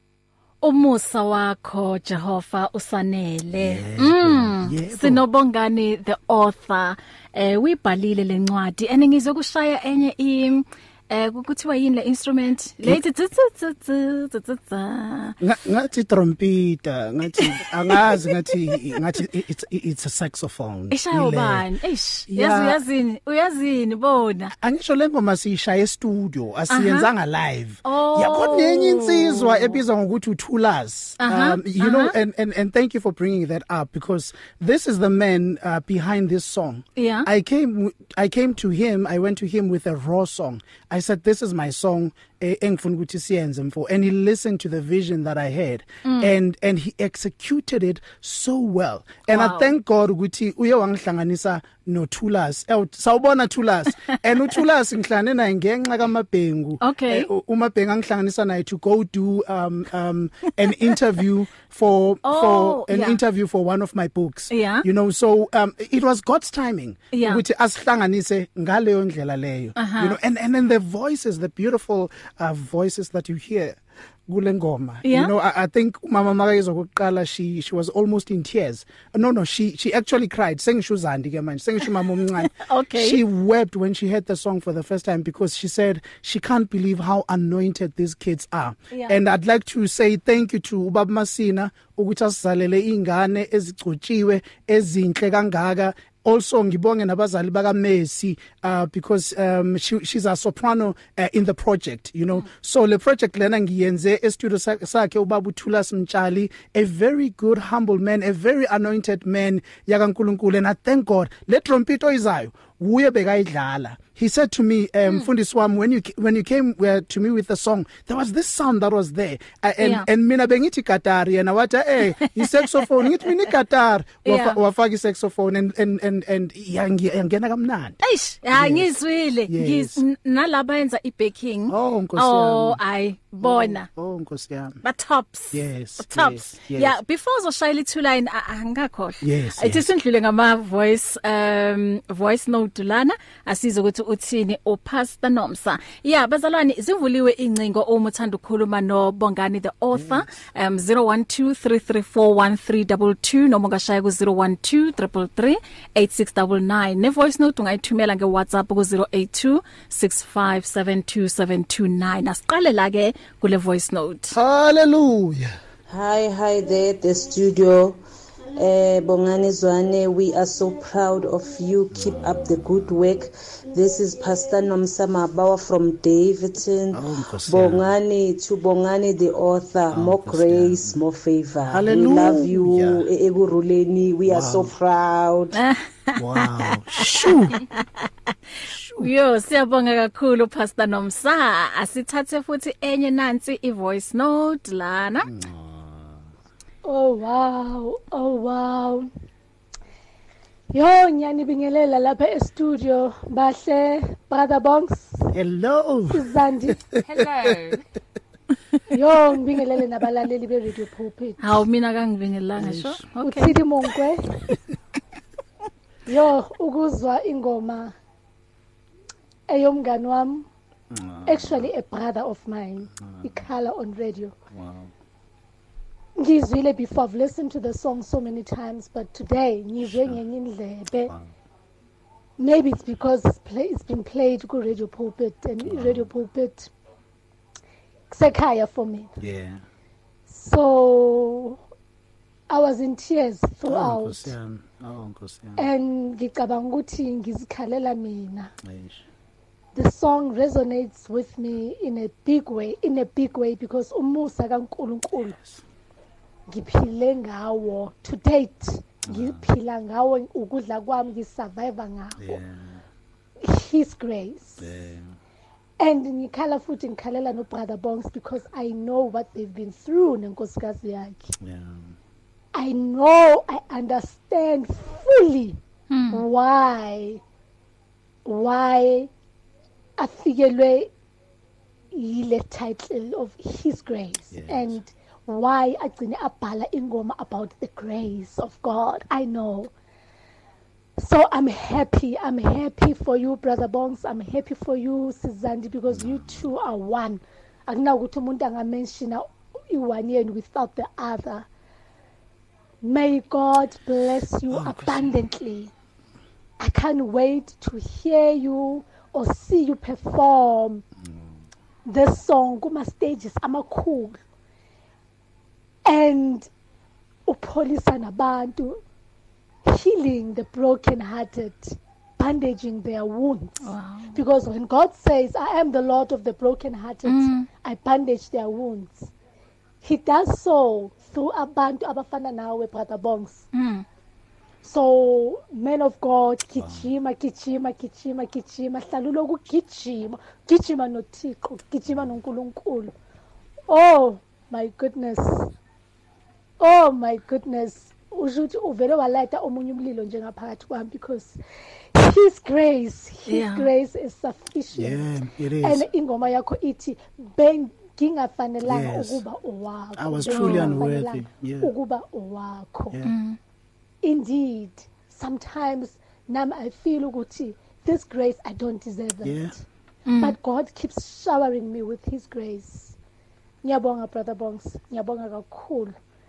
umusa wakho Jehova usanele mm sinobongani the author eh uyibhalile lencwadi and ngizwe kushaya enye i eh kuthiwa yini le instrument late tsitsitsitsitsa Nga- Ngathi trompeta, ngathi angazi ngathi ngathi it's it's a saxophone. ishaya Ile- ubani eish Yeah. yazi yazini uyazini bona angisho lengoma siyishaya e-studio asiyenzanga live Oh. yakhona nenye insizwa ebizwa ngokuthi uThulas Uh-huh. um you know and and and thank you for bringing that up because this is the man uh, behind this song Yeah. i came w- i came to him i went to him with a raw song i said this is my song eh, engifuna ukuthi siyenze mfo and he listened to the vision that i had mm. and and he executed it so well and Wow. i thank thank God ukuthi uye wangihlanganisa noThulas. Eh, Sawubona Thulas. And uThulas ngihlane naye ngenxa kaMabhengu. Okay. Eh, u- uMabhengu angihlanganisa naye to go do um um an interview for Oh, for an yeah. interview for one of my books. Yeah. You know, so um it was God's timing Yeah. Uh-huh. ukuthi asihlanganise ngaleyo ndlela leyo. You know, and and then the voices, the beautiful uh, voices that you hear. kule ngoma Yeah. you know I, i think umama makayizwa kokuqala she she was almost in tears no no she she actually cried sengishuzandi ke manje sengisho mama omncane Okay. she wept when she heard the song for the first time because she said she can't believe how anointed these kids are Yeah. and i'd like to say thank you to ubaba masina ukuthi asizalele ingane ezigcotshiwe ezinhle kangaka also ngibonge nabazali baka Messi uh because um she, she's a soprano uh, in the project you know mm. so le project lena ngiyenze e studio sa- sakhe ubaba uthula simtshali a very good humble man a very anointed man yakaNkuluNkulu and I thank God le trompito izayo uye bekayidlala he said to me um mm. mfundisi wami when you ca- when you came uh, to me with the song there was this sound that was there uh, and Yeah. yeah. and mina bengithi guitar yena wathi eh i saxophone ngithi mina i guitar Yeah. wafa wafaka i saxophone and and and and yangena kamnandi Eish, hayi ngizwile. Yes. Ngiz- nalaba yenza ibaking. Oh, Nkosi Oh, yami. ay bona. oh nkosi yami Ba tops. Yes, Ba Tops. yes, yes. Yeah, before uzoshayela i2 line a- angakhohle. Yes, Ithi yes. sindlule ngama voice um voice note lana asize ukuthi uthini o Pastor Nomsa. Yeah, bazalwane zivuliwe incingo uma uthanda ukukhuluma no Bongani the author um 0123341322 noma ungashaya ku 0123338699. Ne voice note ungayithumela nge WhatsApp ku 0826572729. Asiqale la ke kule voice note. hallelujah Hi, hi there, the studio. Uh, Bongani Zwane, we are so proud of you. Keep up the good work. This is Pastor Nomsa Mabawa from Davidson. Oh, Nkosi yami. Bongani to Bongani, the author. Oh, more grace, more favor. We Hallelujah. love you. E- Eburuleni, we wow. are so proud. wow shoo Yo siyabonga kakhulu Pastor Nomsa asithathe futhi enye nansi ivoice note lana Mm. Oh wow, oh wow. Yo nyani bingelela lapha e-studio bahle brother Bongs hello Zandi. Hello. Yo ngibingelele nabalaleli be-radio pulpit. hawu mina kangibingelanga sho okay Uthidi Mongwe. Yo ukuzwa ingoma eyomngani wami actually a brother of mine ikhala on radio. ngizwile before i've listened to the song so many times but today ngizwe ngenye indlebe maybe it's because it's, play, it's been played ku-radio pulpit and i-radio pulpit kusekhaya for mina yeah so i was in tears oh throughout nkosi yami oh nkosi yami and ngicabanga ukuthi ngizikhalela mina Eish. the song resonates with me in a big way in a big way because umusa kaNkuluNkulu ngiphile ngawo to date ngiphila ngawo ukudla kwami ngisurvive ngawo his grace and ngikhala futhi ngikhalela nobrother Bongs because i know what they've been through nenkosikazi yakhe yeah I know I understand fully why why afikelwe yile title of his grace Yes. and why agcine abhala ingoma about the grace of God I know so I'm happy I'm happy for you brother Bongs I'm happy for you Sizandi because you two are one akunakuthi umuntu angamention i-one yenu without the other May God bless you abundantly. I can't wait to hear you or see you perform this song kuma stages amakhulu. And upholisa nabantu healing the broken hearted bandaging their wounds wow. because when God says I am the Lord of the broken hearted I bandage their wounds he does so through abantu abafana nawe brother bongs mm. so man of god gijima gijima gijima gijima hlala uloku gijima gijima nothixo gijima nonkulunkulu oh my goodness oh my goodness usho ukuthi uvele walayita omunye umlilo njengaphakathi kwami because his grace his Yeah. yeah. grace is sufficient Yeah, it is. and ingoma yakho ithi bengingafanelanga Yes. ukuba owakho I was truly Bengingafanelanga unworthy, yeah. ukuba owakho Yeah. Mm. indeed sometimes nami i feel ukuthi this grace i don't deserve it Mm. Yeah. but god keeps showering me with his grace Ngiyabonga brother Bongs. Ngiyabonga kakhulu.